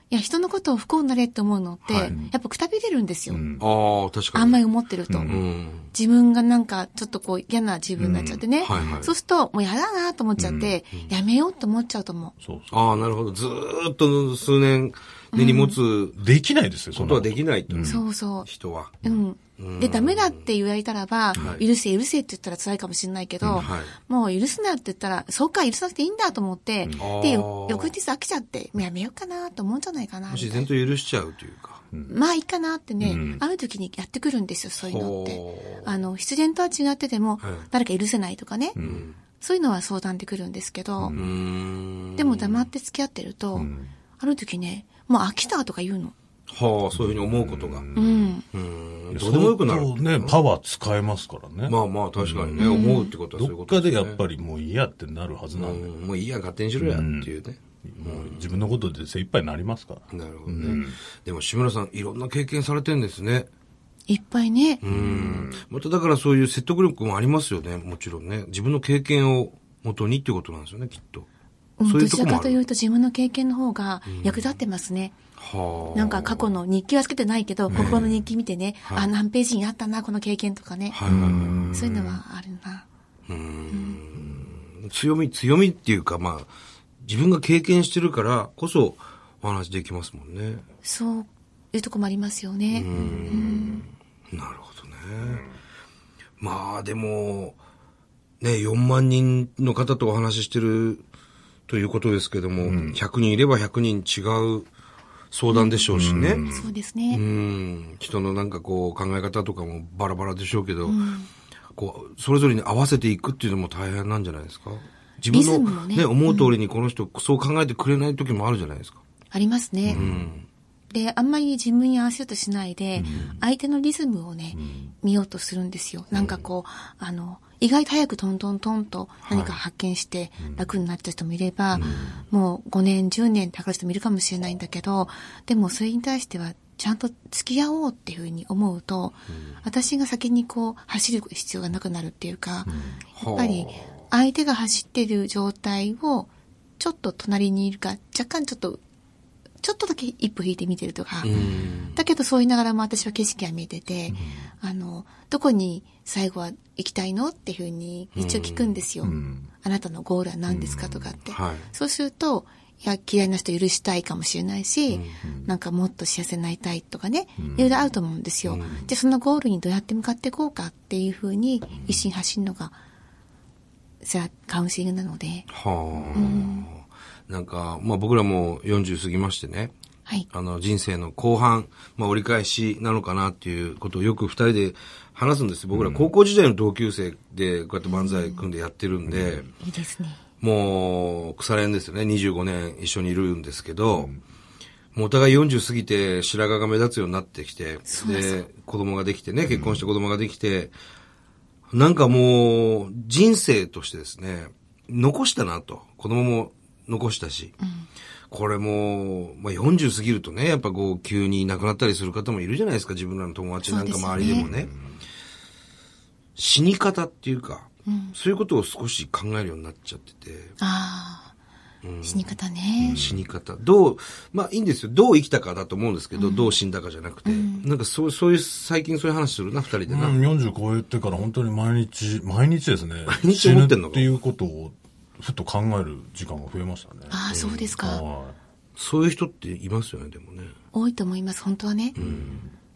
いや、人のことを不幸になれって思うのって、はいやっぱくたびれるんですよ。ああ、確かに。あんまり思ってると。うん。自分がなんか、ちょっとこう嫌な自分になっちゃってね。んはいはいそうすると、もう嫌だなと思っちゃって、やめようと思っちゃうと思う。そうそああ、なるほど。ずーっと数年根に持つう。できないですよ、そこんとなはことできないと。そうそう。人は。うん。で、ダメだって言われたらば、い許せ許せって言ったら辛いかもしれないけど、うんはいもう許すなって言ったら、そうか、許さなくていいんだと思って、で、よあー翌日飽きちゃって、もうやめようかなと思うんじゃないかな。自然と許しちゃうというか。まあいいかなってね、ある時にやってくるんですよ、そういうのってほ。うあの、必然とは違ってても、はい誰か許せないとかね、そういうのは相談でくるんですけど、うーん。でも黙って付き合ってると、ある時ね、もう飽きたとか言うの。はあ、そういうふうに思うことが。ううん。ん。いやどうでもよくなる。相当ね、パワー使えますからね。まあまあ、確かにね、思うってことはそういうどっことかでよやねっぱりもう嫌ってなるはずなんで、うんもういいや、勝手にしろや、っていうね。もう自分のことで精一杯になりますから。なるほどね。でも、志村さん、いろんな経験されてんですね。いっぱいね、うん。まただからそういう説得力もありますよね、もちろんね。自分の経験を元にってことなんですよね、きっと。うんそういどうとちこらもかあといる。うと自分の経験の方が役立ってますね。はあ。なんか過去の日記はつけてないけど、ここの日記見てね、はいあ、何ページにあったな、この経験とかね。はいはいはい。そういうのはあるな。強み、強みっていうか、まあ、自分が経験してるからこそお話できますもんね。そういうとこもありますよね。なるほどね。まあ、でも、ね、4万人の方とお話ししてるということですけども、100人いれば100人違う相談でしょうしね。そうですね。うん人のなんかこう考え方とかもバラバラでしょうけど、こう、それぞれに合わせていくっていうのも大変なんじゃないですか自リズ分ムのもねね思う通りにこの人、そう考えてくれない時もあるじゃないですか。ありますね。で、あんまり自分に合わせようとしないで、相手のリズムをね、見ようとするんですよ。なんかこう、あの、意外と早くトントントンと何か発見して楽になった人もいれば、もう5年、10年ってかかる人もいるかもしれないんだけど、でもそれに対してはちゃんと付き合おうっていうふうに思うと、私が先にこう走る必要がなくなるっていうか、やっぱりは相手が走ってる状態をちょっと隣にいるか、若干ちょっとちょっとだけ一歩引いて見てるとか、だけどそう言いながらも私は景色が見えてて、あの、どこに最後は行きたいのっていうふうに一応聞くんですよ。あなたのゴールは何ですかとかって。はいそうすると、いや、嫌いな人許したいかもしれないし、なんかもっと幸せになりたいとかね、いろいろあると思うんですよ。で、そのゴールにどうやって向かっていこうかっていうふうに一心走るのがセラカウンシリングなので、はあ、なんか、まあ僕らも40過ぎましてね、はい。あの人生の後半、まあ折り返しなのかなっていうことをよく二人で話すんですよ僕ら高校時代の同級生でこうやって漫才組んでやってるんで、いいですね。もう腐れ縁ですよね。25年一緒にいるんですけど、もうお互い40過ぎて白髪が目立つようになってきて、で、子供ができてね、結婚して子供ができて、なんかもう人生としてですね、残したなと。子供も残したし。これもう、まあ、40過ぎるとね、やっぱこう急に亡くなったりする方もいるじゃないですか、自分らの友達なんかそうです周よねりでもね。死に方っていうか、そういうことを少し考えるようになっちゃってて、ああ、死に方ね。死に方。どう、まあいいんですよ。どう生きたかだと思うんですけど、どう死んだかじゃなくて。なんかそう、そういう、最近そういう話するな、二人でうな。ん、40超えてから本当に毎日、毎日ですね。毎日思ってんの死ぬっていうことを、ふっと考える時間が増えましたね。ああ、そうですか。はそういう人っていますよね、でもね。多いと思います、本当はね。